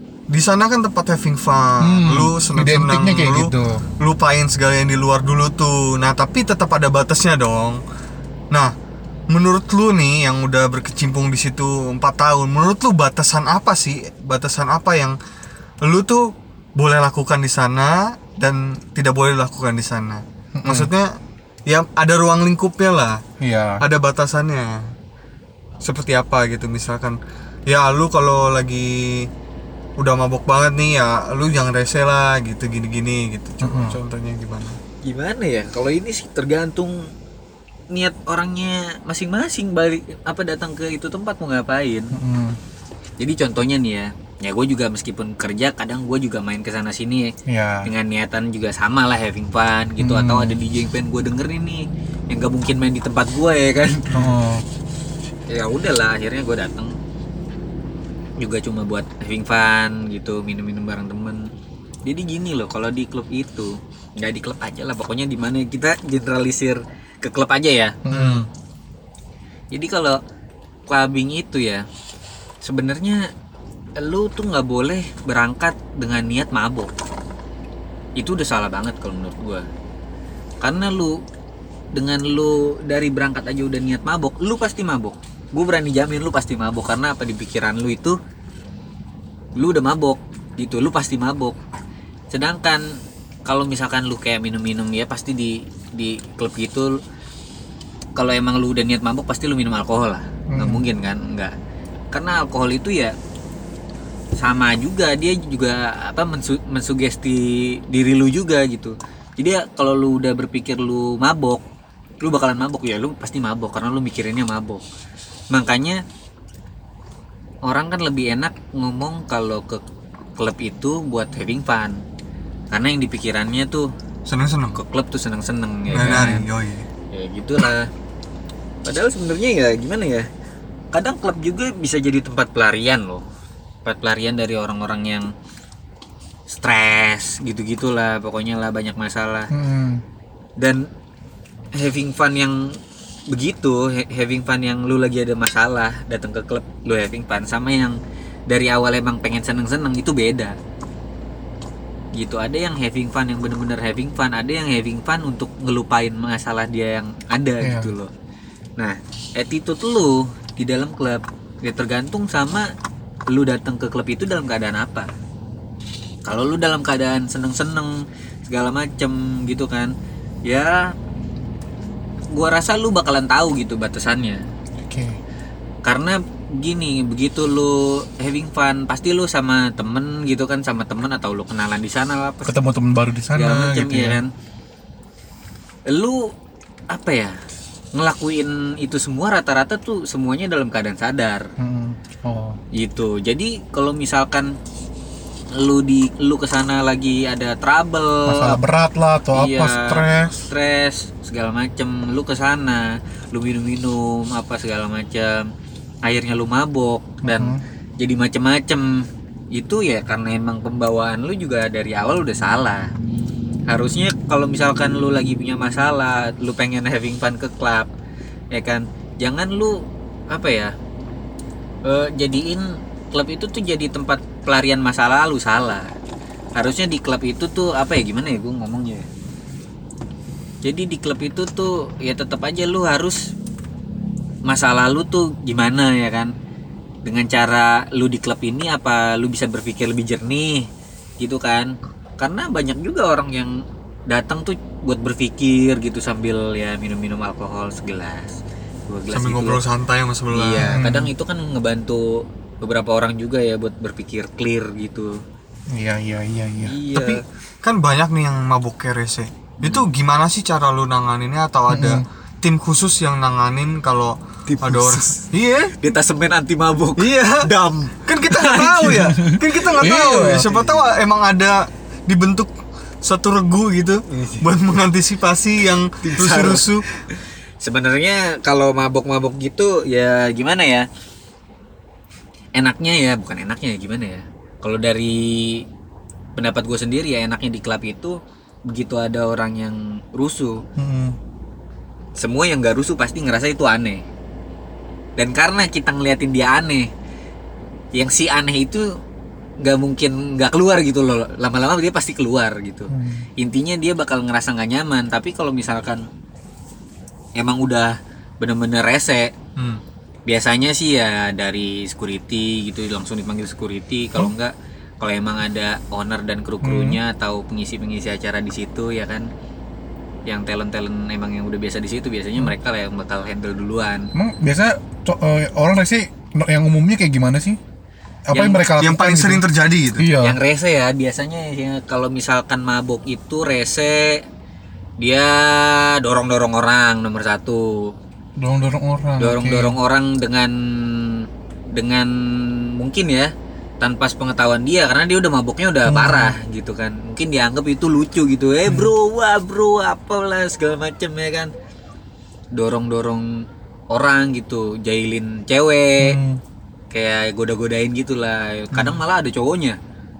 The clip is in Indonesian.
di sana kan tempat having fun Hmm, lu seneng-seneng identiknya kayak lu gitu. lupain segala yang di luar dulu tuh nah tapi tetap ada batasnya dong nah menurut lu nih yang udah berkecimpung di situ empat tahun menurut lu batasan apa sih batasan apa yang lu tuh boleh lakukan di sana dan tidak boleh dilakukan di sana Hmm. maksudnya ya ada ruang lingkupnya lah iya ada batasannya seperti apa gitu misalkan ya lu kalau lagi udah mabok banget nih ya lu jangan rese lah gitu gini-gini gitu Co- contohnya gimana gimana ya kalau ini sih tergantung niat orangnya masing-masing balik apa datang ke itu tempat mau ngapain Mm, jadi contohnya nih ya ya gue juga meskipun kerja kadang gue juga main ke sana sini ya iya dengan niatan juga sama lah having fun gitu Hmm. atau ada DJ yang pengen gue dengerin nih yang gak mungkin main di tempat gue ya kan Oh, ya udahlah akhirnya gue datang juga cuma buat having fun gitu minum-minum bareng temen jadi gini loh kalau di klub itu nggak di klub aja lah pokoknya di mana kita generalisir ke klub aja ya mm, jadi kalau clubbing itu ya sebenarnya lu tuh nggak boleh berangkat dengan niat mabok itu udah salah banget kalau menurut gua karena lu dengan lu dari berangkat aja udah niat mabok lu pasti mabok gue berani jamin lu pasti mabok karena apa di pikiran lu itu lu udah mabok gitu lu pasti mabok sedangkan kalau misalkan lu kayak minum-minum ya pasti di di klub gitu kalau emang lu udah niat mabuk pasti lu minum alkohol lah nggak mungkin kan nggak karena alkohol itu ya sama juga dia juga apa mensu- mensugesti diri lu juga gitu jadi ya, kalau lu udah berpikir lu mabok lu bakalan mabok ya lu pasti mabok karena lu mikirinnya mabok makanya orang kan lebih enak ngomong kalau ke klub itu buat having fun karena yang di pikirannya tuh seneng seneng ke klub tuh seneng-seneng Iya ya nari nari kan? Nah, yoi ya gitulah padahal sebenarnya ya gimana ya kadang klub juga bisa jadi tempat pelarian loh tempat pelarian dari orang-orang yang stres gitu-gitulah pokoknya lah banyak masalah Hmm. dan having fun yang begitu ha- having fun yang lu lagi ada masalah datang ke klub lu having fun sama yang dari awal emang pengen seneng-seneng itu beda gitu ada yang having fun yang bener-bener having fun ada yang having fun untuk ngelupain masalah dia yang ada Iya. gitu loh nah attitude lu di dalam klub ya tergantung sama lu datang ke klub itu dalam keadaan apa kalau lu dalam keadaan seneng-seneng segala macem gitu kan ya gua rasa lu bakalan tahu gitu batasannya Oke. karena gini begitu lu having fun pasti lu sama temen gitu kan sama temen atau lu kenalan di sana lah pasti Ketemu teman baru di segala sana macem, gitu iya ya. kan lu apa ya ngelakuin itu semua rata-rata tuh semuanya dalam keadaan sadar Hmm. Oh. gitu jadi kalau misalkan lu di lu kesana lagi ada trouble Masalah berat lah atau apa Iya, stres. stres segala macem lu kesana lu minum-minum apa segala macem akhirnya lu mabok dan jadi macem-macem itu ya karena emang pembawaan lu juga dari awal udah salah harusnya kalau misalkan lu lagi punya masalah lu pengen having fun ke klub ya kan jangan lu apa ya eh, jadiin klub itu tuh jadi tempat pelarian masa lalu salah harusnya di klub itu tuh apa ya gimana ya gue ngomongnya ya? jadi di klub itu tuh ya tetap aja lu harus masa lalu tuh gimana ya kan dengan cara lu di klub ini apa lu bisa berpikir lebih jernih gitu kan karena banyak juga orang yang datang tuh buat berpikir gitu sambil ya minum-minum alkohol segelas dua gelas sambil gitu. ngobrol santai sama sebelah Iya, Hmm. kadang itu kan ngebantu beberapa orang juga ya buat berpikir clear gitu. Iya iya iya iya. Iya. tapi kan banyak nih yang mabuk kerese itu gimana sih cara lu nanganinnya atau ada tim khusus yang nanganin kalau Tim ada orang iya detasemen anti mabuk. iya Dam. kan kita nggak tahu ya kan kita nggak tahu Iya. ya siapa tahu emang ada dibentuk satu regu gitu Iya. buat mengantisipasi yang rusuh-rusuh Sebenarnya kalau mabok-mabok gitu ya gimana ya? Enaknya ya, bukan enaknya ya gimana ya? Kalau dari pendapat gue sendiri ya enaknya di klub itu begitu ada orang yang rusuh, Hmm. semua yang gak rusuh pasti ngerasa itu aneh dan karena kita ngeliatin dia aneh yang si aneh itu nggak mungkin nggak keluar gitu loh lama-lama dia pasti keluar gitu Hmm. intinya dia bakal ngerasa nggak nyaman tapi kalau misalkan emang udah bener-bener rese Hmm. biasanya sih ya dari security gitu langsung dipanggil security kalau enggak kalau emang ada owner dan kru-krunya atau pengisi-pengisi acara di situ ya kan yang talent-talent emang yang udah biasa di situ biasanya mereka lah yang bakal handle duluan Emang biasa co- eh, orang resi no- yang umumnya kayak gimana sih? Apa yang, Yang- mereka lakukan? yang paling gitu? sering terjadi gitu Iya. yang rese ya biasanya ya, kalau misalkan mabok itu rese dia dorong-dorong orang nomor satu Dorong-dorong orang. dorong-dorong orang dengan dengan mungkin ya tanpa pengetahuan dia karena dia udah maboknya udah Hmm. parah gitu kan mungkin dianggap itu lucu gitu eh bro wah bro apalah segala macem ya kan dorong-dorong orang gitu jailin Oke. cewek Hmm. kayak goda-godain gitulah kadang malah ada cowoknya